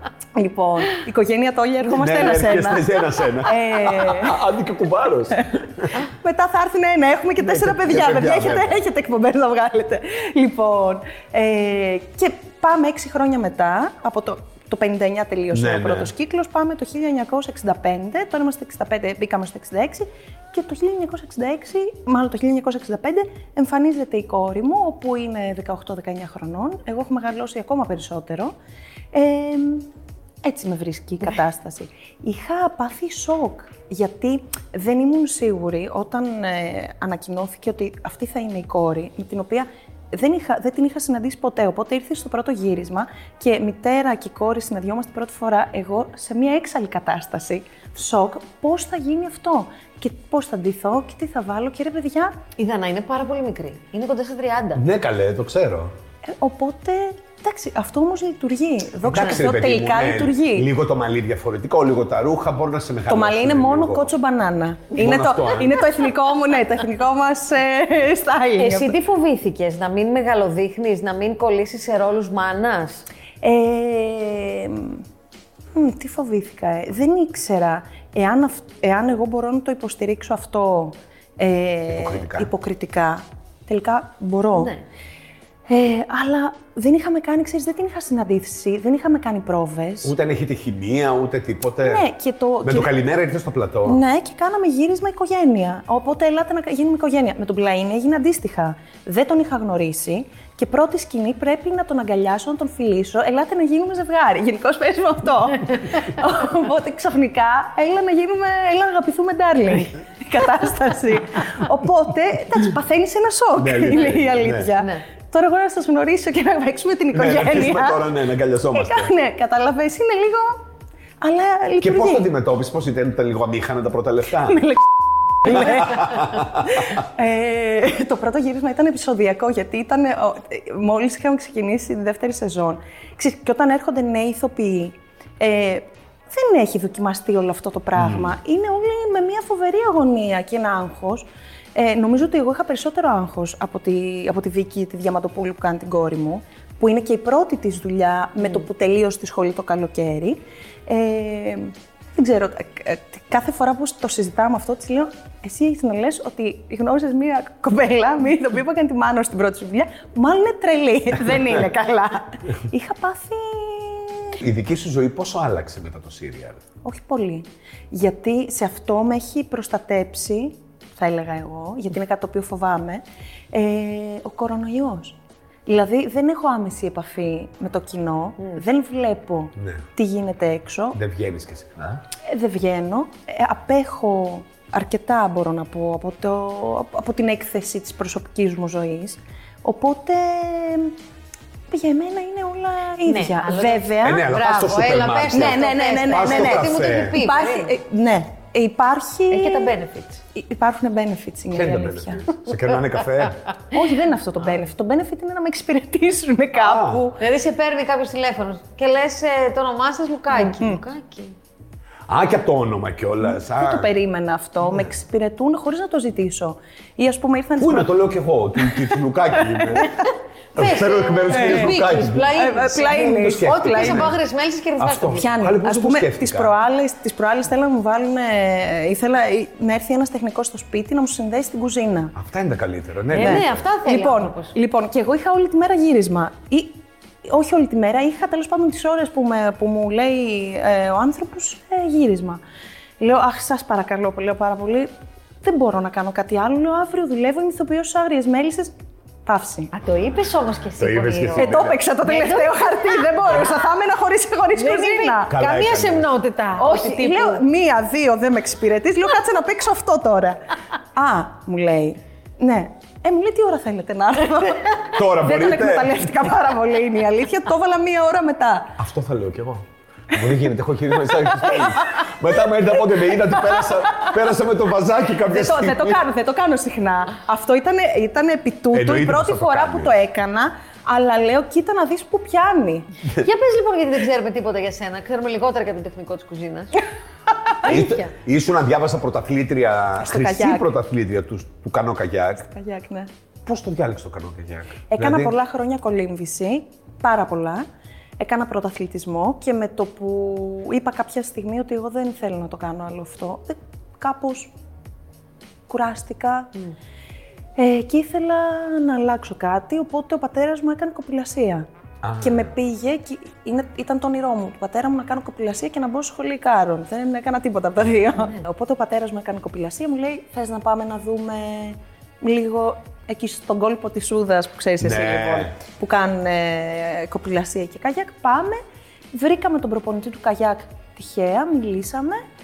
Λοιπόν, οικογένεια το όλοι ερχόμαστε Ναι, ναι, ένα-ένα. έρχεστε ένας-ένα. Ε, Αντί και κουμπάρος. μετά θα έρθουν ένα, έχουμε και τέσσερα Ναι, και- παιδιά. και παιδιά, παιδιά, ναι. έχετε, βέβαια. έχετε εκπομπέ να βγάλετε. Λοιπόν, ε, και πάμε έξι χρόνια μετά, από το, το 59 τελείωσε Ναι, ο ναι. πρώτος κύκλος, πάμε το 1965, τώρα είμαστε 65, μπήκαμε στο 66 και το 1966, μάλλον το 1965, εμφανίζεται η κόρη μου, όπου είναι 18-19 χρονών. Εγώ έχω μεγαλώσει ακόμα περισσότερο. Ε, έτσι με βρίσκει η κατάσταση. Είχα πάθει σοκ, γιατί δεν ήμουν σίγουρη όταν ε, ανακοινώθηκε ότι αυτή θα είναι η κόρη, με την οποία δεν, είχα, δεν την είχα συναντήσει ποτέ. Οπότε ήρθε στο πρώτο γύρισμα και μητέρα και κόρη συναντιόμαστε πρώτη φορά εγώ σε μια έξαλλη κατάσταση. Σοκ, πώ θα γίνει αυτό και πώ θα ντυθώ και τι θα βάλω και ρε παιδιά. Είδα να είναι πάρα πολύ μικρή. Είναι κοντά στα 30. Ναι, καλέ, το ξέρω. Ε, οπότε, εντάξει, αυτό όμω λειτουργεί. Δόξα τω Εντάξει, ρε Θεώ, παιδί μου, τελικά ναι. ναι, λειτουργεί. Λίγο το μαλλί διαφορετικό, λίγο τα ρούχα, μπορεί να σε Το μεγαλώσει. μαλλί είναι μόνο κότσο μπανάνα. είναι, το, αυτό, ε. είναι το εθνικό μου, ναι, το εθνικό μα ε, styling. Εσύ τι φοβήθηκε, να μην μεγαλοδείχνει, να μην κολλήσει σε ρόλου μάνα. Ε, μ, τι φοβήθηκα. ε. Δεν ήξερα εάν, αυ- εάν εγώ μπορώ να το υποστηρίξω αυτό ε, Υποκριτικά. υποκριτικά. Τελικά μπορώ. Ναι. Ε, αλλά δεν είχαμε κάνει, ξέρεις, δεν την είχα συναντήσει, δεν είχαμε κάνει πρόβες. Ούτε αν έχει τη χημεία, ούτε τίποτε. Ναι, και το- Με και- το καλημέρα ήρθε στο πλατό. Ναι, και κάναμε γύρισμα οικογένεια. Οπότε ελάτε να κα- γίνουμε οικογένεια. Με τον Πλαΐνη έγινε αντίστοιχα. Δεν τον είχα γνωρίσει και πρώτη σκηνή πρέπει να τον αγκαλιάσω, να τον φιλήσω. Ελάτε να γίνουμε ζευγάρι. Γενικώ παίζουμε αυτό. Οπότε ξαφνικά έλα να γίνουμε, έλα να αγαπηθούμε darling. η κατάσταση. Οπότε εντάξει, παθαίνει ένα σοκ, Ναι, ναι, ναι, είναι η ναι. αλήθεια. Ναι. Τώρα εγώ να σα γνωρίσω και να παίξουμε την ναι, να αρχίσουμε οικογένεια. τώρα ναι, να αγκαλιαζόμαστε. Ε, ναι, κατάλαβε, είναι λίγο. Αλλά Και πώ λειτουργεί. Ναι, το αντιμετώπισε, πώ ήταν, ήταν λίγο αμήχανα τα πρώτα λεφτά. ε, το πρώτο γύρισμα ήταν επεισοδιακό γιατί ήταν, ε, ο- ε, μόλις είχαμε ξεκινήσει τη δεύτερη σεζόν. Ξέρεις, και όταν έρχονται νέοι ηθοποιοί, ε, δεν έχει δοκιμαστεί όλο αυτό το πράγμα. Είναι όλοι με μια φοβερή αγωνία και ένα άγχος. Ε, νομίζω ότι εγώ είχα περισσότερο άγχος από τη, από τη Βίκη, τη Διαματοπούλου που κάνει την κόρη μου, που είναι και η πρώτη της δουλειά με το που τελείωσε τη σχολή το καλοκαίρι. Ε, δεν ξέρω, ε, ε, κάθε φορά που το συζητάμε αυτό, τη λέω: Εσύ έχει να λε ότι γνώρισε μία κοπέλα, μία ηθοποιή που έκανε τη μάνα στην πρώτη σου δουλειά. Μάλλον είναι τρελή. Δεν είναι καλά. Είχα πάθει. Η δική σου ζωή πόσο άλλαξε μετά το Σύριαλ. Όχι πολύ. Γιατί σε αυτό με έχει προστατέψει, θα έλεγα εγώ, γιατί είναι κάτι το οποίο φοβάμαι, ε, ο κορονοϊός. Δηλαδή δεν έχω άμεση επαφή με το κοινό, δεν βλέπω Ναι. τι γίνεται έξω, Δεν βγαίνει και συχνά. Ε, δεν βγαίνω. Ε, απέχω αρκετά, μπορώ να πω, από, το, από την έκθεση της προσωπικής μου ζωής. Οπότε, για εμένα είναι όλα ίδια. αλλά- Βέβαια, Ε, ναι, αλλά πα στο Μπράβο, σούπερ έλα, πες μάρκετ. το Ναι, αυτό, ναι, ναι, ναι, πες το. ναι, ναι, Αυτό ναι. τι μου το έχει πει. υπάρχει... πριν. ε, ναι, ε, υπάρχει... Έχει και τα benefits. υ- Υπάρχουν benefits, είναι Ποια η είναι τα αλήθεια. benefits? Σε κερνάνε καφέ. Όχι, δεν είναι αυτό το benefit. Το benefit είναι να με εξυπηρετήσουν κάπου. Δηλαδή σε παίρνει κάποιο τηλέφωνο και λε το όνομά σα Λουκάκι. Λουκάκι. Α, και από το όνομα κιόλα. Δεν το περίμενα αυτό. Με εξυπηρετούν χωρίς να το ζητήσω. Ή ας πούμε ήρθαν Ναι. Πού να το λέω κι εγώ, ότι ότι του Λουκάκη είμαι. Ναι. Το ξέρω εκ Ε, μέρου του Ε, κυρίου Λουκάκη. πλαΐνης. Δεν το σκέφτηκα. Ό,τι πες Ναι. από άγριε μέλισσε και ρυθμιστέ. Αυτό. Πιάνει. Πάλι πώς Ας το πούμε, σκέφτηκα. τις προάλλες, τις προάλλες θέλαμε να μου βάλουν, ε, ήθελα ε, να έρθει ένας τεχνικός στο σπίτι να μου συνδέσει την κουζίνα. Αυτά είναι τα καλύτερα. Ναι, Ε, ναι. ναι, αυτά θέλει Λοιπόν, άνθρωπος. λοιπόν, και εγώ είχα όλη τη μέρα γύρισμα. Ή, όχι όλη τη μέρα, είχα τέλο πάντων τι ώρε που, με- που μου λέει ε, ο άνθρωπο γύρισμα. Λέω, Αχ, σα παρακαλώ, λέω πάρα πολύ. Δεν μπορώ να κάνω κάτι άλλο. Λέω, αύριο δουλεύω, είμαι ηθοποιό άγριε μέλισσε. Παύση. Α, το είπε όμω και εσύ. Το είπες πολύ και εσύ. ωραία. Ε, το έπαιξα Ναι, το τελευταίο χαρτί. Δεν μπορούσα. Θα ήμουν χωρί Ε, Δεν κουζίνα. είπε Καλά καμία έκανε. σεμνότητα. Όχι, Ότι τύπου- λέω μία, δύο, δεν με εξυπηρετεί. Λέω κάτσε να παίξω αυτό τώρα. Α, μου λέει. Ναι. Ε, μου λέει τι ώρα θέλετε να έρθω. Τώρα Δεν τον μπορείτε. εκμεταλλεύτηκα πάρα πολύ, είναι η αλήθεια. Το έβαλα μία ώρα μετά. Αυτό θα λέω κι εγώ. Μου δεν γίνεται, έχω γυρίσει μέσα στις πέλης. Μετά με έρθα πότε με είδα ότι πέρασα, πέρασα με το βαζάκι κάποια Δεν το, στιγμή. δεν το κάνω, δεν το κάνω συχνά. Αυτό ήταν, ήταν επί τούτου Εννοείται η πως πρώτη θα το φορά κάνεις. που το έκανα. Αλλά λέω, κοίτα να δει που πιάνει. Για πε λοιπόν, γιατί δεν ξέρουμε τίποτα για σένα. Ξέρουμε λιγότερα για τον τεχνικό τη κουζίνα. Αλήθεια. Ήσουν να διάβασα πρωταθλήτρια, Στο χρυσή καγιάκ. πρωταθλήτρια του, του Κανό Καγιάκ. Καγιάκ, ναι. Πώ το διάλεξε το Κανό Καγιάκ. Έκανα Δηλαδή, πολλά χρόνια κολύμβηση, πάρα πολλά. Έκανα πρωταθλητισμό και με το που είπα κάποια στιγμή ότι εγώ δεν θέλω να το κάνω άλλο αυτό, ε, κάπως κουράστηκα ε, και ήθελα να αλλάξω κάτι, οπότε ο πατέρας μου έκανε κοπηλασία. Α. Και με πήγε, και είναι, ήταν το όνειρό μου, του πατέρα μου να κάνω κοπηλασία και να μπω στο σχολείο Ικάρων. Δεν έκανα τίποτα από τα δύο. Ναι, Οπότε ο πατέρας μου έκανε κοπηλασία, μου λέει, θες να πάμε να δούμε λίγο εκεί στον κόλπο της Σούδας που ξέρεις εσύ Ναι. λοιπόν, που κάνουν ε, κοπηλασία και καγιάκ. Πάμε, βρήκαμε τον προπονητή του καγιάκ τυχαία, μιλήσαμε.